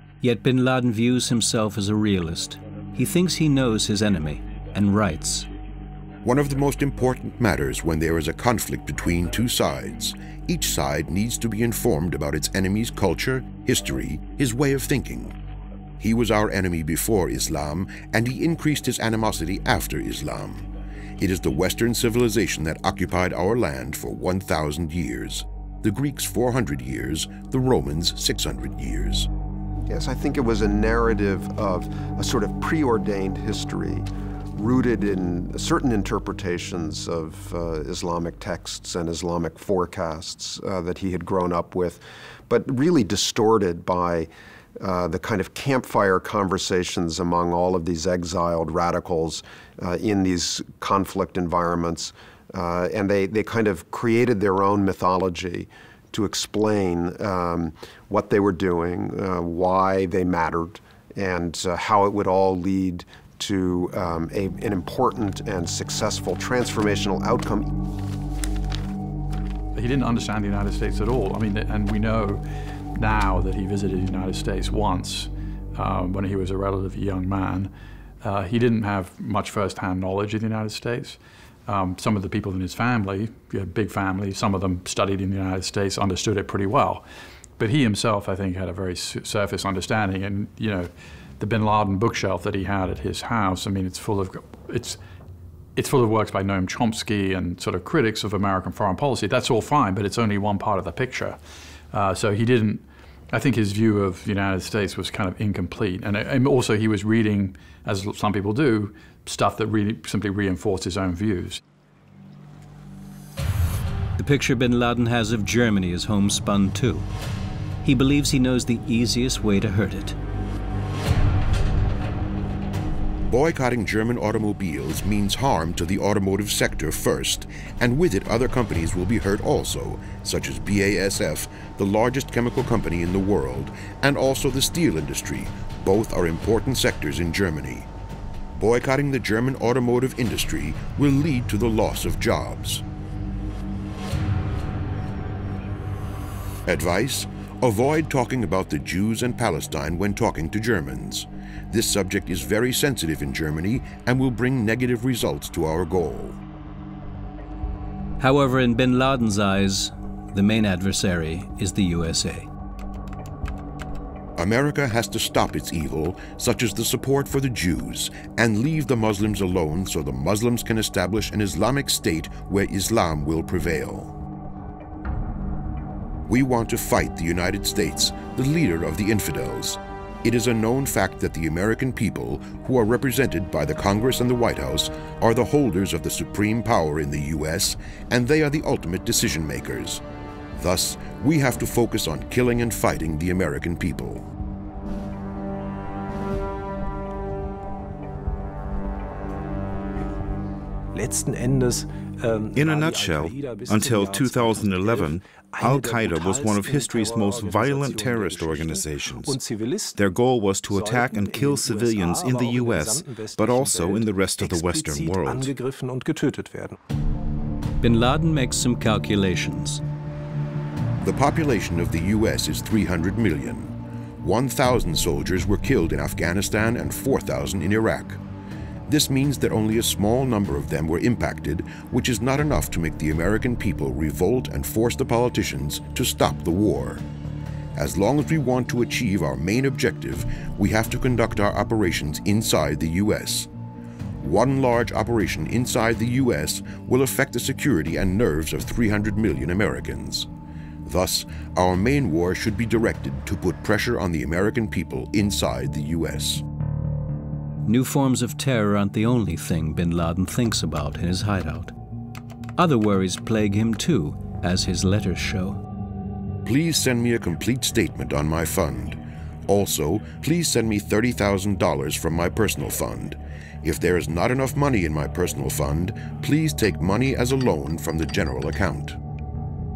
Yet bin Laden views himself as a realist. He thinks he knows his enemy and writes. One of the most important matters when there is a conflict between two sides, each side needs to be informed about its enemy's culture, history, his way of thinking. He was our enemy before Islam, and he increased his animosity after Islam. It is the Western civilization that occupied our land for 1,000 years. The Greeks 400 years, the Romans 600 years. Yes, I think it was a narrative of a sort of preordained history rooted in certain interpretations of uh, Islamic texts and Islamic forecasts uh, that he had grown up with, but really distorted by uh, the kind of campfire conversations among all of these exiled radicals uh, in these conflict environments. Uh, and they, they kind of created their own mythology to explain um, what they were doing, uh, why they mattered, and uh, how it would all lead to um, a, an important and successful transformational outcome. He didn't understand the United States at all. I mean, and we know now that he visited the United States once um, when he was a relatively young man. Uh, he didn't have much first-hand knowledge of the United States. Um, some of the people in his family, big family, some of them studied in the United States, understood it pretty well. But he himself, I think, had a very surface understanding. And, you know, the bin Laden bookshelf that he had at his house, I mean, it's full of, it's, it's full of works by Noam Chomsky and sort of critics of American foreign policy. That's all fine, but it's only one part of the picture. Uh, so he didn't, I think his view of the United States was kind of incomplete. And, and also he was reading, as some people do, stuff that really simply reinforced his own views. The picture bin Laden has of Germany is homespun too. He believes he knows the easiest way to hurt it. Boycotting German automobiles means harm to the automotive sector first, and with it other companies will be hurt also, such as BASF, the largest chemical company in the world, and also the steel industry. Both are important sectors in Germany boycotting the German automotive industry will lead to the loss of jobs. Advice? Avoid talking about the Jews and Palestine when talking to Germans. This subject is very sensitive in Germany and will bring negative results to our goal. However, in bin Laden's eyes, the main adversary is the USA. America has to stop its evil, such as the support for the Jews, and leave the Muslims alone so the Muslims can establish an Islamic state where Islam will prevail. We want to fight the United States, the leader of the infidels. It is a known fact that the American people, who are represented by the Congress and the White House, are the holders of the supreme power in the U.S., and they are the ultimate decision makers. Thus, we have to focus on killing and fighting the American people. Ähm, In a nutshell, until 2011, Al Qaeda was one of history's most violent terrorist organizations. Their goal was to attack and kill civilians in the US, but also in the rest of the Western world. Bin Laden makes some calculations. The population of the U.S. is 300 million. 1,000 soldiers were killed in Afghanistan and 4,000 in Iraq. This means that only a small number of them were impacted, which is not enough to make the American people revolt and force the politicians to stop the war. As long as we want to achieve our main objective, we have to conduct our operations inside the U.S. One large operation inside the U.S. will affect the security and nerves of 300 million Americans. Thus, our main war should be directed to put pressure on the American people inside the U.S. New forms of terror aren't the only thing bin Laden thinks about in his hideout. Other worries plague him too, as his letters show. Please send me a complete statement on my fund. Also, please send me $30,000 from my personal fund. If there is not enough money in my personal fund, please take money as a loan from the general account.